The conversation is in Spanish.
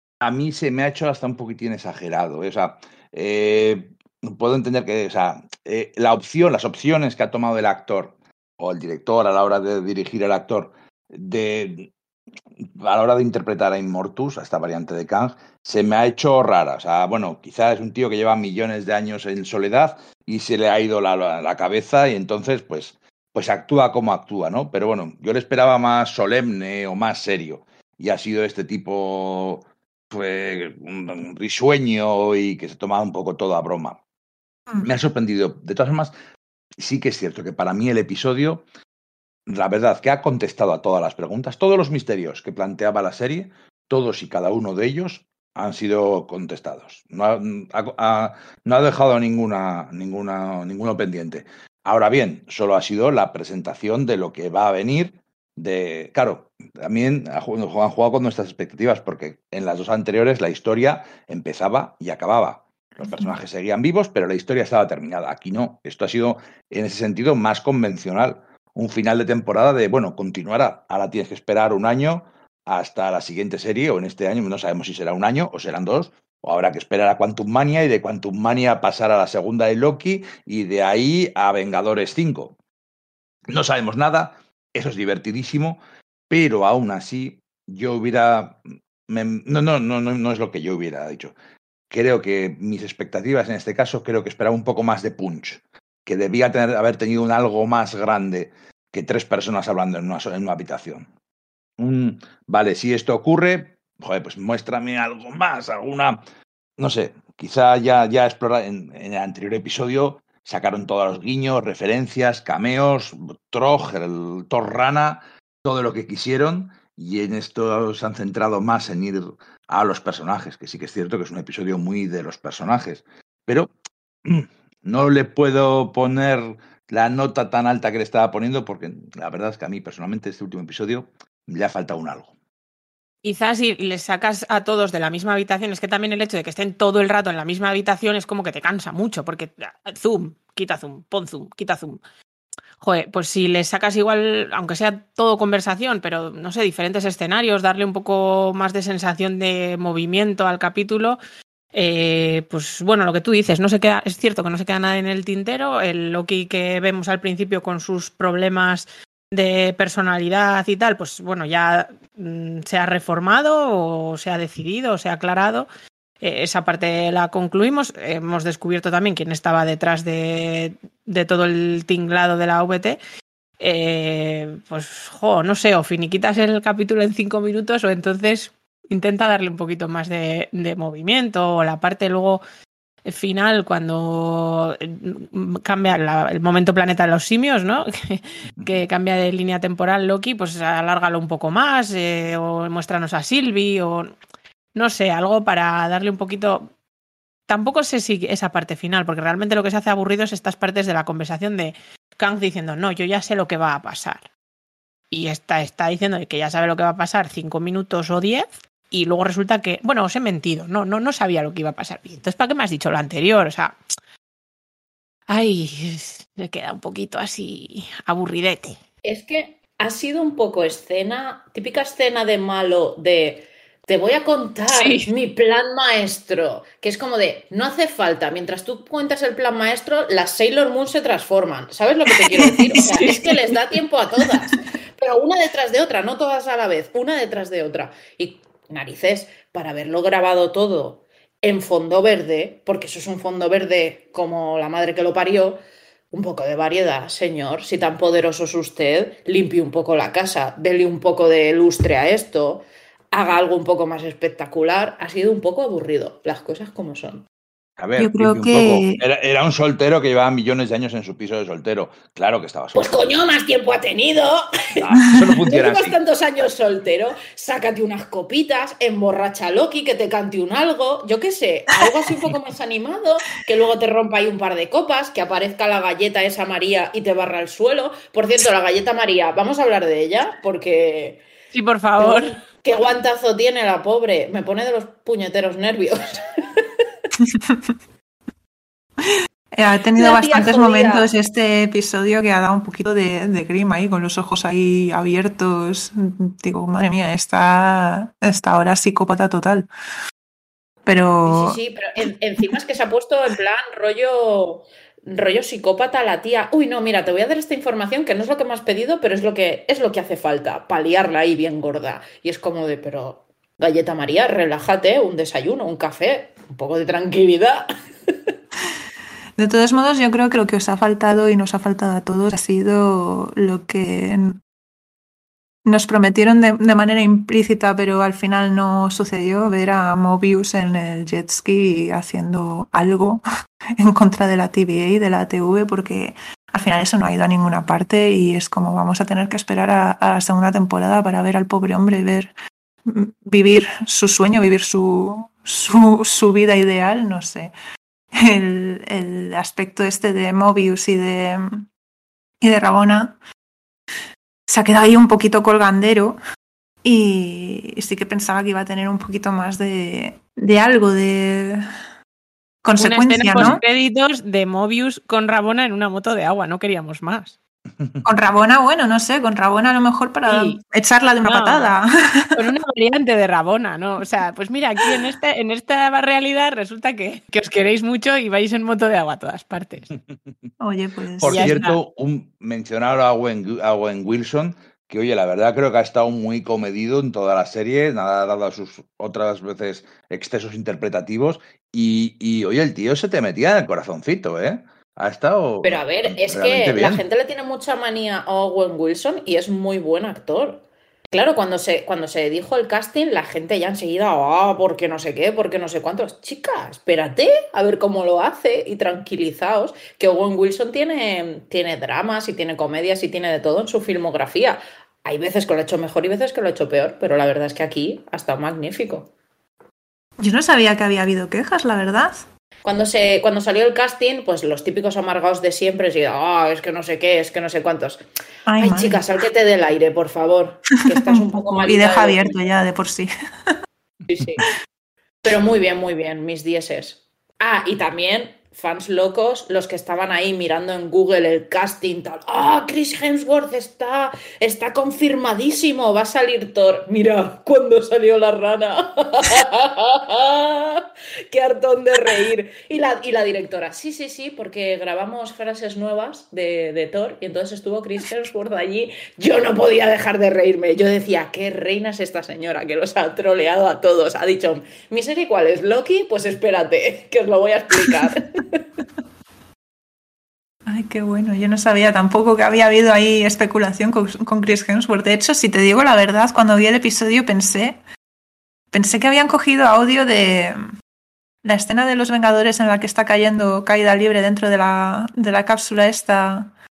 A mí se me ha hecho hasta un poquitín exagerado. ¿eh? O sea, eh, puedo entender que sea, eh, la opción, las opciones que ha tomado el actor o el director a la hora de dirigir al actor de, a la hora de interpretar a Immortus, a esta variante de Kang, se me ha hecho rara. O sea, bueno, quizás es un tío que lleva millones de años en soledad y se le ha ido la, la, la cabeza y entonces, pues, pues actúa como actúa, ¿no? Pero bueno, yo le esperaba más solemne o más serio. Y ha sido este tipo, pues, un risueño y que se tomaba un poco todo a broma. Me ha sorprendido. De todas formas, sí que es cierto que para mí el episodio, la verdad, que ha contestado a todas las preguntas, todos los misterios que planteaba la serie, todos y cada uno de ellos han sido contestados. No ha, ha- no ha dejado ninguna, ninguna, ninguno pendiente. Ahora bien, solo ha sido la presentación de lo que va a venir. De, claro, también han jugado con nuestras expectativas, porque en las dos anteriores la historia empezaba y acababa. Los personajes seguían vivos, pero la historia estaba terminada. Aquí no. Esto ha sido, en ese sentido, más convencional. Un final de temporada de, bueno, continuará. Ahora tienes que esperar un año hasta la siguiente serie, o en este año, no sabemos si será un año o serán dos, o habrá que esperar a Quantum Mania y de Quantum Mania pasar a la segunda de Loki y de ahí a Vengadores 5. No sabemos nada, eso es divertidísimo, pero aún así yo hubiera... me- no, no, no, no, es lo que yo hubiera dicho. Creo que mis expectativas en este caso, creo que esperaba un poco más de punch, que debía tener, haber tenido un algo más grande que tres personas hablando en una, en una habitación. Vale, si esto ocurre, joder, pues muéstrame algo más, alguna, no sé, quizá ya, ya explorar en, en el anterior episodio sacaron todos los guiños, referencias, cameos, Troj, el Thor Rana, todo lo que quisieron, y en esto se han centrado más en ir a los personajes, que sí que es cierto que es un episodio muy de los personajes, pero no le puedo poner la nota tan alta que le estaba poniendo, porque la verdad es que a mí personalmente este último episodio le ha faltado un algo. Quizás si les sacas a todos de la misma habitación, es que también el hecho de que estén todo el rato en la misma habitación es como que te cansa mucho, porque ah, zoom, quita zoom, pon zoom, quita zoom. Joder, pues si les sacas igual, aunque sea todo conversación, pero no sé, diferentes escenarios, darle un poco más de sensación de movimiento al capítulo, eh, pues bueno, lo que tú dices, no se queda, es cierto que no se queda nada en el tintero, el Loki que vemos al principio con sus problemas de personalidad y tal, pues bueno, ya mm, se ha reformado o se ha decidido o se ha aclarado. Eh, esa parte la concluimos. Hemos descubierto también quién estaba detrás de, de todo el tinglado de la VT. Eh, pues, jo, no sé, o finiquitas el capítulo en cinco minutos o entonces intenta darle un poquito más de, de movimiento o la parte luego final cuando mm, cambia la- el momento planeta de los simios, ¿no? Que, que cambia de línea temporal Loki, pues alárgalo un poco más, eh, o muéstranos a Sylvie, o no sé, algo para darle un poquito. Tampoco sé si esa parte final, porque realmente lo que se hace aburrido es estas partes de la conversación de Kang diciendo, no, yo ya sé lo que va a pasar. Y está, está diciendo que ya sabe lo que va a pasar cinco minutos o diez, y luego resulta que, bueno, os he mentido, no, no, no sabía lo que iba a pasar. Entonces, ¿para qué me has dicho lo anterior? O sea, Ay, se queda un poquito así aburridete. Es que ha sido un poco escena, típica escena de malo de te voy a contar Sí. mi plan maestro, que es como de, no hace falta, mientras tú cuentas el plan maestro, las Sailor Moon se transforman. ¿Sabes lo que te quiero decir? O sea, Sí. es que les da tiempo a todas, pero una detrás de otra, no todas a la vez, una detrás de otra. Y narices, para haberlo grabado todo en fondo verde, porque eso es un fondo verde como la madre que lo parió, un poco de variedad, señor. Si tan poderoso es usted, limpie un poco la casa, dele un poco de lustre a esto, haga algo un poco más espectacular. Ha sido un poco aburrido, las cosas como son. A ver, Yo creo que- poco. Era, era un soltero que llevaba millones de años en su piso de soltero. Claro que estaba Pues soltero. coño, más tiempo ha tenido. Ah, eso no funciona llevas tantos años soltero, sácate unas copitas, emborracha a Loki, que te cante un algo, yo qué sé, algo así un poco más animado, que luego te rompa ahí un par de copas, que aparezca la galleta esa María y te barra el suelo. Por cierto, la galleta María, vamos a hablar de ella, porque Sí, por favor. qué guantazo tiene la pobre, me pone de los puñeteros nervios. Ha tenido bastantes jodida. momentos este episodio que ha dado un poquito de, de grima ahí, con los ojos ahí abiertos. Digo, madre mía, está, está ahora psicópata total. Pero Sí, sí, sí, pero en- encima es que se ha puesto en plan rollo, rollo psicópata la tía. Uy, no, mira, te voy a dar esta información que no es lo que me has pedido, pero es lo que, es lo que hace falta, paliarla ahí bien gorda. Y es como de, pero, galleta María, relájate, un desayuno, un café, un poco de tranquilidad. de todos modos, yo creo que lo que os ha faltado y nos ha faltado a todos ha sido lo que nos prometieron de, manera implícita, pero al final no sucedió, ver a Mobius en el jet ski haciendo algo en contra de la TVA y de la TV, porque al final eso no ha ido a ninguna parte y es como vamos a tener que esperar a, a la segunda temporada para ver al pobre hombre ver mm, vivir su sueño, vivir su, su, su vida ideal, no sé. El, el aspecto este de Mobius y de, y de Rabona se ha quedado ahí un poquito colgandero y sí que pensaba que iba a tener un poquito más de, de algo, de Una consecuencia, escena ¿no? post-créditos de Mobius con Rabona en una moto de agua, no queríamos más. Con Rabona, bueno, no sé, con Rabona a lo mejor para Sí. echarla de una No. patada. Con una variante de Rabona, ¿no? O sea, pues mira, aquí en, este, en esta realidad resulta que, que os queréis mucho y vais en moto de agua a todas partes. Oye, pues Por cierto, un, mencionar a Owen, a Owen Wilson, que oye, la verdad creo que ha estado muy comedido en toda la serie, nada dado a sus otras veces excesos interpretativos. Y, y oye, el tío se te metía en el corazoncito, ¿eh? Ha estado. Pero a ver, es que la gente le tiene mucha manía a Owen Wilson y es muy buen actor. Claro, cuando se, cuando se dijo el casting, la gente ya enseguida, ah, porque no sé qué, porque no sé cuántos. Chica, espérate a ver cómo lo hace y tranquilizaos, que Owen Wilson tiene, tiene dramas y tiene comedias y tiene de todo en su filmografía. Hay veces que lo ha hecho mejor y veces que lo ha hecho peor, pero la verdad es que aquí ha estado magnífico. yo no sabía que había habido quejas, la verdad. Cuando, se, cuando salió el casting, pues los típicos amargados de siempre, es, ah, es que no sé qué, es que no sé cuántos. Ay, Ay, madre. chica, sálquete del aire, por favor. Que estás un poco y deja de- abierto ya de por sí. Sí, sí. Pero muy bien, muy bien, mis dieces. Ah, y también fans locos, los que estaban ahí mirando en Google el casting, tal. Ah, Chris Hemsworth está, está confirmadísimo, va a salir Thor. Mira, cuando salió la rana. Qué hartón de reír. Y la, y la directora, sí, sí, sí, porque grabamos frases nuevas de, de Thor y entonces estuvo Chris Hemsworth allí. Yo no podía dejar de reírme. Yo decía, qué reina es esta señora que los ha troleado a todos. Ha dicho, ¿mi cuál es? ¿Loki? Pues espérate, que os lo voy a explicar. Ay, qué bueno. Yo no sabía tampoco que había habido ahí especulación con, Chris Hemsworth. De hecho, si te digo la verdad, cuando vi el episodio pensé, pensé que habían cogido audio de la escena de los Vengadores en la que está cayendo caída libre dentro de la, de la cápsula esta